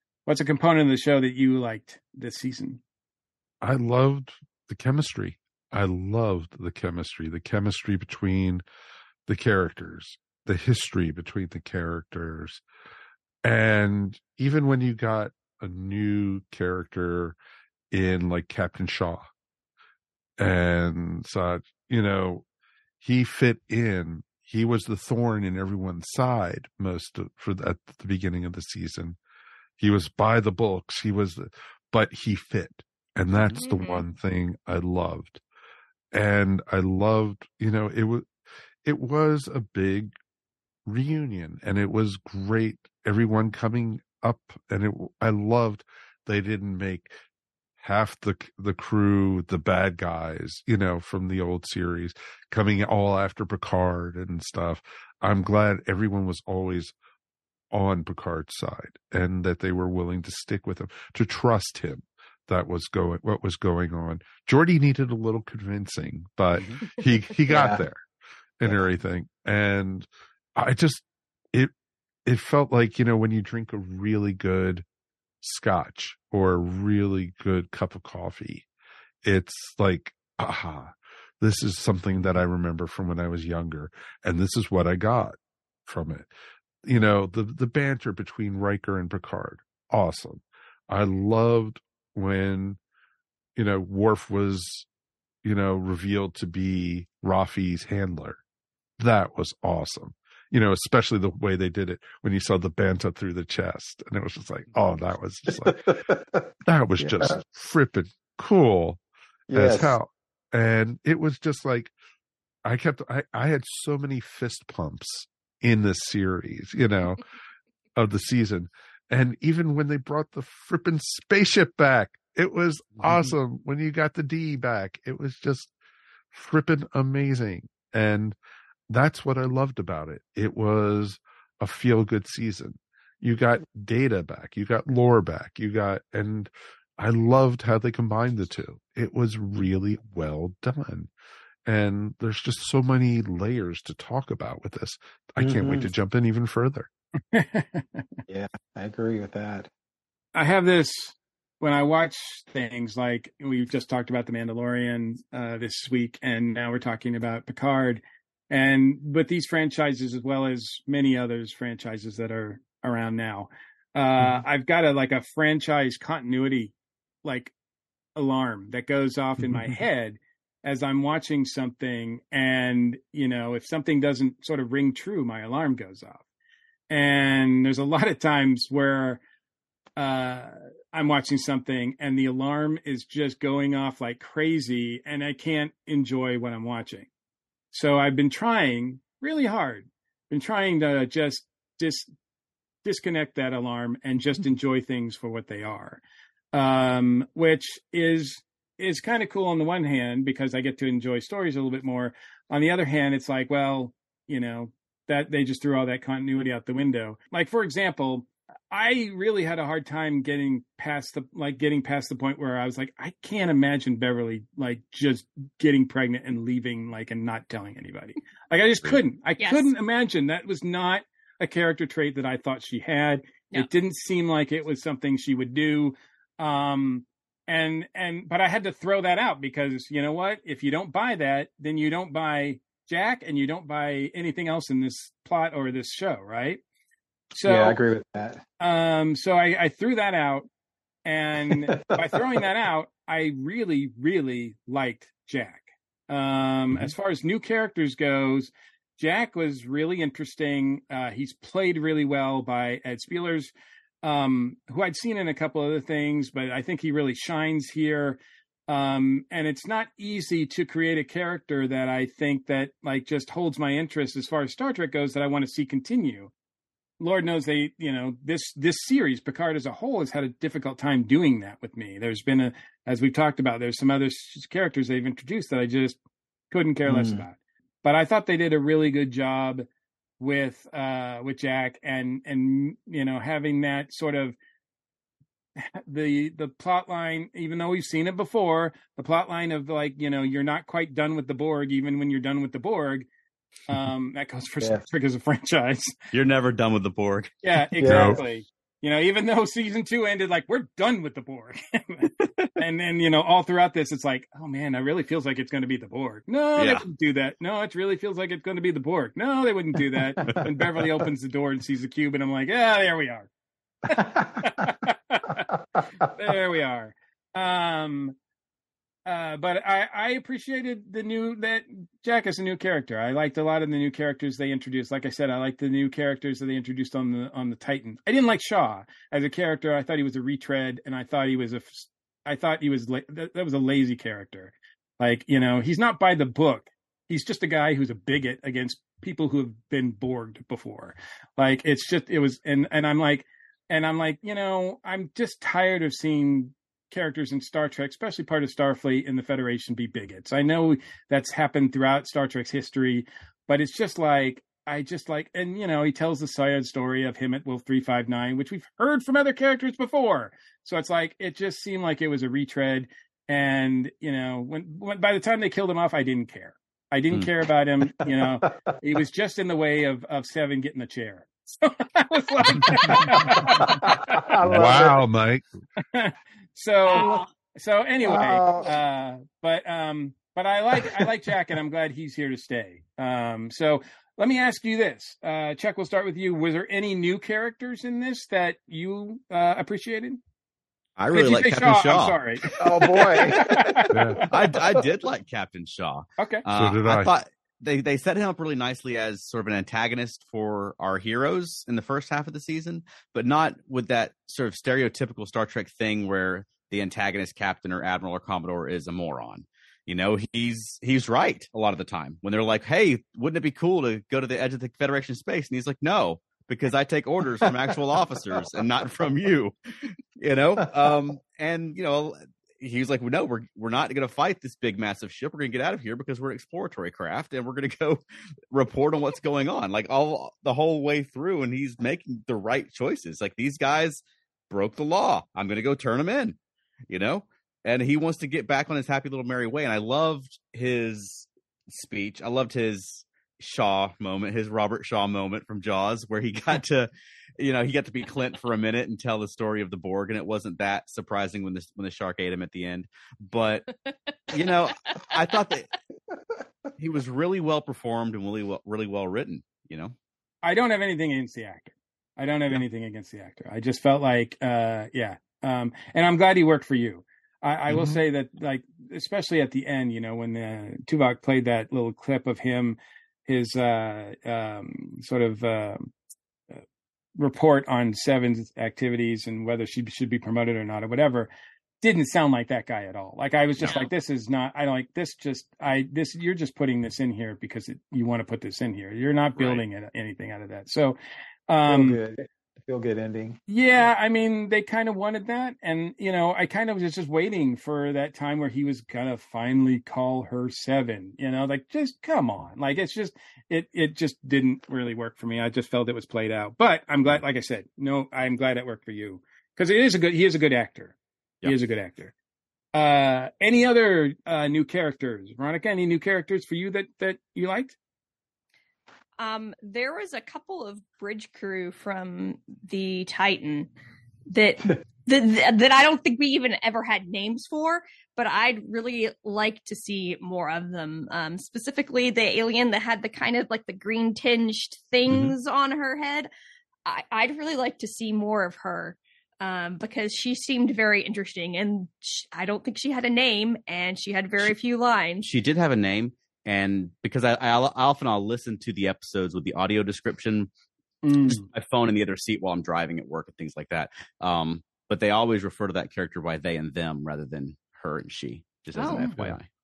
what's a component of the show that you liked this season? I loved the chemistry. I loved the chemistry, the chemistry between the characters, the history between the characters. And even when you got a new character in like Captain Shaw and such, you know, he fit in. He was the thorn in everyone's side most of, for the, at the beginning of the season. He was by the books. He was, the, but he fit. And that's the mm-hmm. one thing I loved. And I loved, you know, it was, it was a big reunion and it was great. Everyone coming up and it, I loved they didn't make half the the crew the bad guys you know from the old series coming all after Picard and stuff. I'm glad everyone was always on Picard's side and that they were willing to stick with him to trust him that was going what was going on. Geordi needed a little convincing but mm-hmm. he he got Yeah. there and everything. And i just it it felt like you know when you drink a really good scotch or a really good cup of coffee. It's like aha this is something that i remember from when i was younger and this is what i got from it. You know the the banter between Riker and Picard awesome. I loved when you know Worf was you know revealed to be Raffi's handler. That was awesome you know especially the way they did it when you saw the banta through the chest and it was just like mm-hmm. oh that was just like that was Yeah. just frippin' cool Yes. as hell. And it was just like i kept i i had so many fist pumps in this series you know of the season. And even when they brought the frippin' spaceship back it was mm-hmm. awesome. When you got the d back it was just frippin' amazing. And that's what i loved about it. It was a feel good season. You got data back you got lore back you got and i loved how they combined the two. It was really well done and there's just so many layers to talk about with this. I can't wait Mhm. to jump in even further. Yeah, I agree with that. I have this when I watch things like we've just talked about The Mandalorian uh, this week, and now we're talking about Picard, and with these franchises as well as many others franchises that are around now, uh, I've got a like a franchise continuity like alarm that goes off in my head as I'm watching something and, you know, if something doesn't sort of ring true, my alarm goes off. And there's a lot of times where uh, I'm watching something and the alarm is just going off like crazy and I can't enjoy what I'm watching. So I've been trying really hard, been trying to just dis- disconnect that alarm and just enjoy things for what they are. Um, which is is kind of cool on the one hand because I get to enjoy stories a little bit more. On the other hand, it's like, well, you know, that they just threw all that continuity out the window. Like for example, I really had a hard time getting past the like getting past the point where I was like, I can't imagine Beverly like just getting pregnant and leaving like and not telling anybody. Like I just couldn't. I yes. couldn't imagine that was not a character trait that I thought she had. No. It didn't seem like it was something she would do. Um and and but I had to throw that out because you know what? If you don't buy that, then you don't buy Jack and you don't buy anything else in this plot or this show, right? So yeah, I agree with that. Um, so I, I threw that out, and by throwing that out, I really, really liked Jack. Um, mm-hmm. As far as new characters goes, Jack was really interesting. Uh, he's played really well by Ed Speleers, um, who I'd seen in a couple other things, but I think he really shines here. Um, and it's not easy to create a character that I think that like just holds my interest as far as Star Trek goes that I want to see continue. Lord knows they, you know, this this series, Picard as a whole, has had a difficult time doing that with me. There's been a, as we've talked about, there's some other characters they've introduced that I just couldn't care less mm. about. But I thought they did a really good job with uh with Jack and and you know having that sort of the the plot line even though we've seen it before the plot line of like you know you're not quite done with the borg even when you're done with the borg um, that goes for yeah. Star Trek as a franchise. You're never done with the Borg. Yeah, exactly. You know, even though season two ended like we're done with the Borg, and then you know all throughout this, it's like, oh man, it really feels like it's going to be the Borg. No, yeah. they wouldn't do that. No, it really feels like it's going to be the Borg. No, they wouldn't do that. and Beverly opens the door and sees the cube, and I'm like, yeah, there we are. there we are. Um, uh, but I, I appreciated the new that Jack is a new character. I liked a lot of the new characters they introduced. Like I said, I liked the new characters that they introduced on the on the Titans. I didn't like Shaw as a character. I thought he was a retread, and I thought he was a, I thought he was that, that was a lazy character. Like you know, he's not by the book. He's just a guy who's a bigot against people who have been borged before. Like it's just it was, and and I'm like, and I'm like, you know, I'm just tired of seeing characters in Star Trek, especially part of Starfleet and the Federation, be bigots. I know that's happened throughout Star Trek's history, but it's just like I just like, and you know, he tells the sad story of him at Wolf three five nine, which we've heard from other characters before. So it's like it just seemed like it was a retread, and you know, when, when by the time they killed him off, I didn't care. I didn't hmm. care about him. You know, he was just in the way of of Seven getting the chair. So I was like, wow, it. Mike. So so anyway, uh, but um, but I like I like Jack, and I'm glad he's here to stay. Um, so let me ask you this, uh, Chuck. We'll start with you. Was there any new characters in this that you uh, appreciated? I really like Captain Shaw. Shaw. I'm sorry. Oh boy, yeah. I I did like Captain Shaw. Okay, uh, so did I. I thought they they set him up really nicely as sort of an antagonist for our heroes in the first half of the season, but not with that sort of stereotypical Star Trek thing where the antagonist captain or admiral or commodore is a moron. You know, he's he's right a lot of the time when they're like, "Hey, wouldn't it be cool to go to the edge of the Federation space?" And he's like, "No, because I take orders from actual officers and not from you." You know, um, and you know, he's like, well, no, we're we're not going to fight this big massive ship. We're going to get out of here because we're an exploratory craft and we're going to go report on what's going on, like all the whole way through. And he's making the right choices. Like these guys broke the law. I'm going to go turn them in, you know. And he wants to get back on his happy little merry way. And I loved his speech. I loved his Shaw moment, his Robert Shaw moment from Jaws, where he got to you know, he got to be Quint for a minute and tell the story of the Borg, and it wasn't that surprising when the when the shark ate him at the end. But you know, I thought that he was really well performed and really well, really well written. You know, I don't have anything against the actor. I don't have anything against the actor. I just felt like, uh, yeah, um, and I'm glad he worked for you. I, I will say that, like, especially at the end, you know, when the Tuvok played that little clip of him, his uh, um, sort of uh, report on Seven's activities and whether she should be promoted or not or whatever, didn't sound like that guy at all. Like I was just No. like, this is not. I don't like this. Just I this. You're just putting this in here because it, you want to put this in here. You're not building it, anything out of that. So, um, feel good. Ending. yeah, I mean, they kind of wanted that, and you know, I kind of was just waiting for that time where he was gonna finally call her seven. You know, like just come on, like it's just it it just didn't really work for me. I just felt it was played out. But I'm glad, like I said, no, I'm glad it worked for you because it is a good. He is a good actor. He is a good actor. Uh, any other uh, new characters, Veronica? Any new characters for you that that you liked? Um, there was a couple of bridge crew from the Titan that that that I don't think we even ever had names for, but I'd really like to see more of them. Um, specifically, the alien that had the kind of like the green tinged things on her head. I, I'd really like to see more of her um, because she seemed very interesting, and sh I don't think she had a name, and she had very few lines. She did have a name, and because I, I, I often I'll listen to the episodes with the audio description, just on my phone in the other seat while I'm driving at work and things like that. Um, but they always refer to that character by they and them rather than her and she, just as Oh. an FYI.